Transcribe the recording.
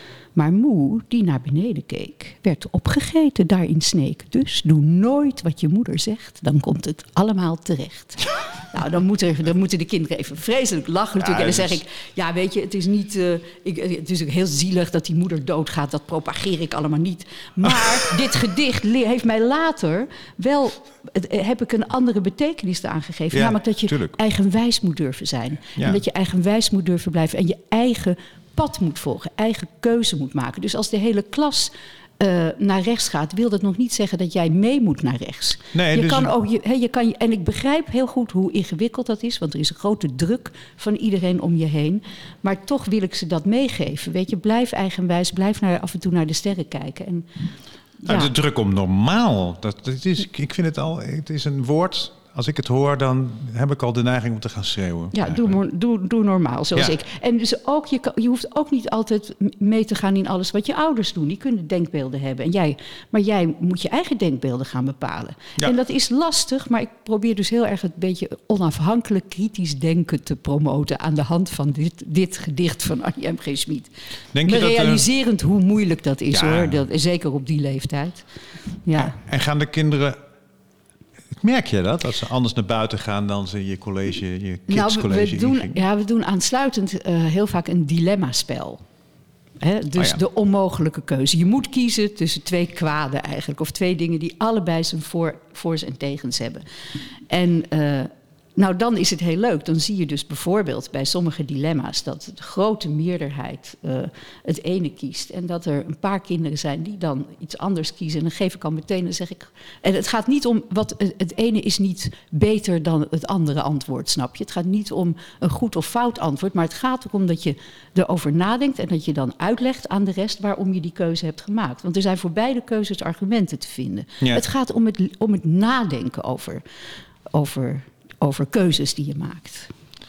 Maar Moe, die naar beneden keek, werd opgegeten daar in Sneek. Dus doe nooit wat je moeder zegt, dan komt het allemaal terecht. Nou, dan, moet er, dan moeten de kinderen even vreselijk lachen natuurlijk. en dan zeg dus- ik, ja, weet je, het is niet... eh, ik, eh, het is ook heel zielig dat die moeder doodgaat. Dat propageer ik allemaal niet. Maar dit gedicht heeft mij later wel... het- eh, heb ik een andere betekenis eraan gegeven. Ja, namelijk dat je tuurlijk. eigenwijs moet durven zijn. Ja. En dat je eigenwijs moet durven blijven. En je eigen pad moet volgen. Eigen keuze moet maken. Dus als de hele klas... eh, naar rechts gaat, wil dat nog niet zeggen dat jij mee moet naar rechts. Nee, je dus kan ook, je, je kan, en ik begrijp heel goed hoe ingewikkeld dat is, want er is een grote druk van iedereen om je heen. Maar toch wil ik ze dat meegeven. Weet je, blijf eigenwijs, blijf naar, af en toe naar de sterren kijken. En, Nou, ja. De druk om normaal. Dat, dat is, ik vind het al, het is een woord. Als ik het hoor, dan heb ik al de neiging om te gaan schreeuwen. Ja, doe, doe, doe normaal, zoals Ja. ik. En dus ook, je, je hoeft ook niet altijd mee te gaan in alles wat je ouders doen. Die kunnen denkbeelden hebben. En jij, maar jij moet je eigen denkbeelden gaan bepalen. Ja. En dat is lastig, maar ik probeer dus heel erg het beetje onafhankelijk kritisch denken te promoten aan de hand van dit, dit gedicht van M. G. Schmid. Denk je dat, eh, realiserend hoe moeilijk dat is Ja. hoor. Dat, zeker op die leeftijd. Ja. En gaan de kinderen... Merk je dat? Dat ze anders naar buiten gaan dan ze je college, je Nou, we, kidscollege we doen, ja, we doen aansluitend eh, heel vaak een dilemma-spel. Hè, dus Oh ja. de onmogelijke keuze. Je moet kiezen tussen twee kwaden eigenlijk. Of twee dingen die allebei zijn voor, voor's en tegens hebben. En eh, nou, dan is het heel leuk. Dan zie je dus bijvoorbeeld bij sommige dilemma's... dat de grote meerderheid eh, het ene kiest. En dat er een paar kinderen zijn die dan iets anders kiezen. En dan geef ik al meteen, dan zeg ik... En het gaat niet om... Wat, het ene is niet beter dan het andere antwoord, snap je? Het gaat niet om een goed of fout antwoord... maar het gaat erom dat je erover nadenkt... en dat je dan uitlegt aan de rest waarom je die keuze hebt gemaakt. Want er zijn voor beide keuzes argumenten te vinden. Ja. Het gaat om het, om het nadenken over, over, over keuzes die je maakt.